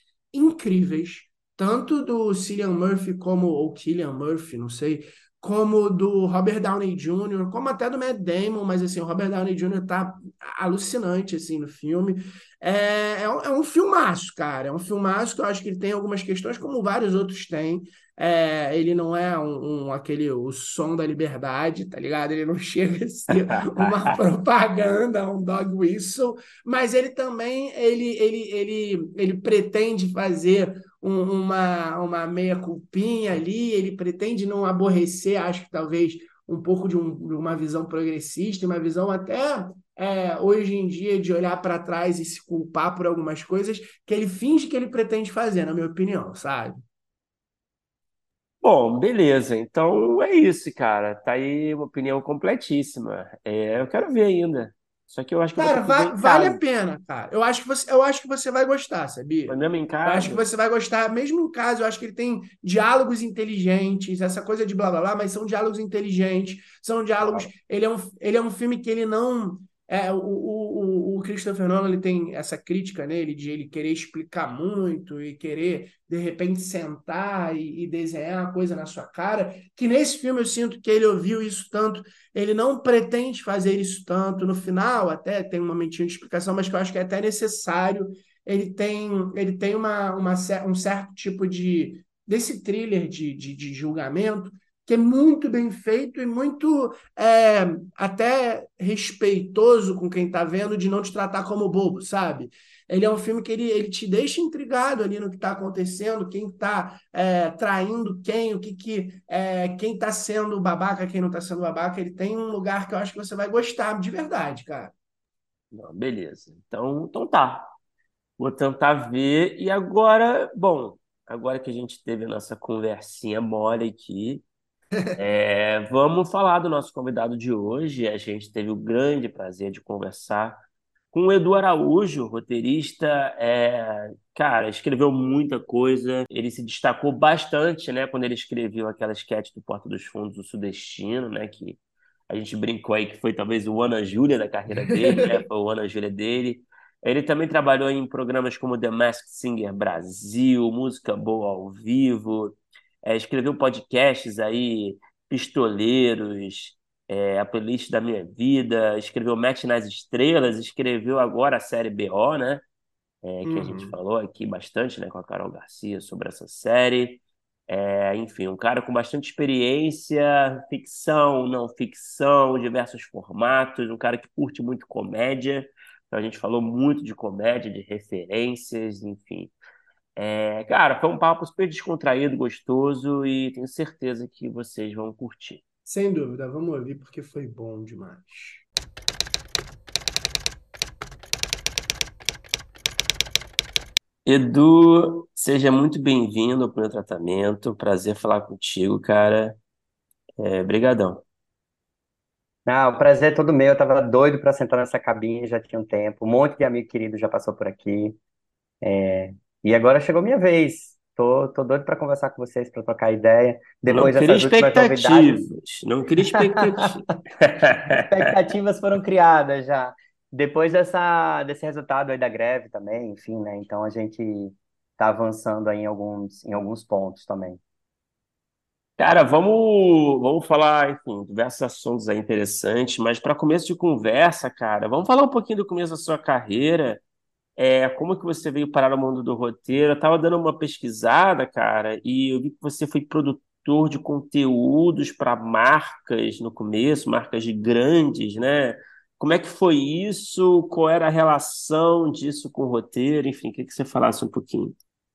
incríveis, tanto do Cillian Murphy como, ou Killian Murphy, não sei, como do Robert Downey Jr., como até do Matt Damon, mas assim, o Robert Downey Jr. tá alucinante assim no filme. É, é, um, é um filmaço, cara. É um filmaço que eu acho que ele tem algumas questões, como vários outros têm. É, ele não é um, um, aquele o som da liberdade, tá ligado? Ele não chega a ser uma propaganda, um dog whistle, mas ele também ele, ele, ele, ele pretende fazer um, uma, uma meia-culpinha ali, ele pretende não aborrecer, acho que talvez um pouco de, um, de uma visão progressista, uma visão até é, hoje em dia de olhar para trás e se culpar por algumas coisas que ele finge que ele pretende fazer, na minha opinião, sabe? Bom, beleza. Então é isso, cara. Tá aí uma opinião completíssima. É, eu quero ver ainda. Só que eu acho que Cara, va vale a pena, cara. Eu acho que você, eu acho que você vai gostar, sabia? Mas mesmo em casa. Eu acho que você vai gostar, mesmo em casa, eu acho que ele tem diálogos inteligentes, essa coisa de blá blá blá, mas são diálogos inteligentes, são diálogos. Ele é um, ele é um filme que ele não é, o, o, o Christopher Nolan ele tem essa crítica nele de ele querer explicar muito e querer, de repente, sentar e, e, desenhar a coisa na sua cara, que nesse filme eu sinto que ele ouviu isso tanto, ele não pretende fazer isso tanto. No final, até tem uma mentinha de explicação, mas que eu acho que é até necessário. Ele tem, ele tem uma, uma, um certo tipo de. desse thriller de, de, de julgamento que é muito bem feito e muito é, até respeitoso com quem está vendo de não te tratar como bobo, sabe? Ele é um filme que ele, ele te deixa intrigado ali no que está acontecendo, quem está é, traindo quem, o que, que é, quem está sendo babaca, quem não está sendo babaca. Ele tem um lugar que eu acho que você vai gostar de verdade, cara. Não, beleza. Então, então tá. Vou tentar ver. E agora, bom, agora que a gente teve a nossa conversinha mole aqui, é, vamos falar do nosso convidado de hoje. A gente teve o grande prazer de conversar com o Edu Araújo, roteirista. É, cara, escreveu muita coisa. Ele se destacou bastante, né, quando ele escreveu aquela sketch do Porta dos Fundos do Sudestino, né, que a gente brincou aí que foi talvez o Ana Júlia da carreira dele, né, foi o Ana Júlia dele. Ele também trabalhou em programas como The Masked Singer Brasil, Música Boa ao Vivo, é, escreveu podcasts aí, Pistoleiros, é, a playlist da minha vida, escreveu Match nas Estrelas, escreveu agora a série BO, né? É, que uhum. a gente uhum. falou aqui bastante, né, com a Carol Garcia sobre essa série. É, enfim, um cara com bastante experiência, ficção, não ficção, diversos formatos, um cara que curte muito comédia. Então a gente falou muito de comédia, de referências, enfim. É, cara, foi um papo super descontraído, gostoso e tenho certeza que vocês vão curtir. Sem dúvida, vamos ouvir porque foi bom demais. Edu, seja muito bem-vindo ao meu tratamento. Prazer falar contigo, cara. É, brigadão. Não, o prazer é todo meu. Eu tava doido para sentar nessa cabine, já tinha um tempo. Um monte de amigo querido já passou por aqui. É, E agora chegou minha vez. Tô, tô doido para conversar com vocês, para trocar ideia. Não Depois cria últimas novidades, expectativas. Não cria expectativas. expectativas foram criadas já. Depois dessa, desse resultado aí da greve também, enfim, né? Então a gente tá avançando aí em alguns, em alguns pontos também. Cara, vamos, vamos falar, enfim, diversos assuntos aí interessantes, mas para começo de conversa, cara, vamos falar um pouquinho do começo da sua carreira. É, como que você veio parar no mundo do roteiro? Eu estava dando uma pesquisada, cara, e eu vi que você foi produtor de conteúdos para marcas no começo, marcas grandes, né? Como é que foi isso? Qual era a relação disso com o roteiro? Enfim, queria que você falasse um pouquinho.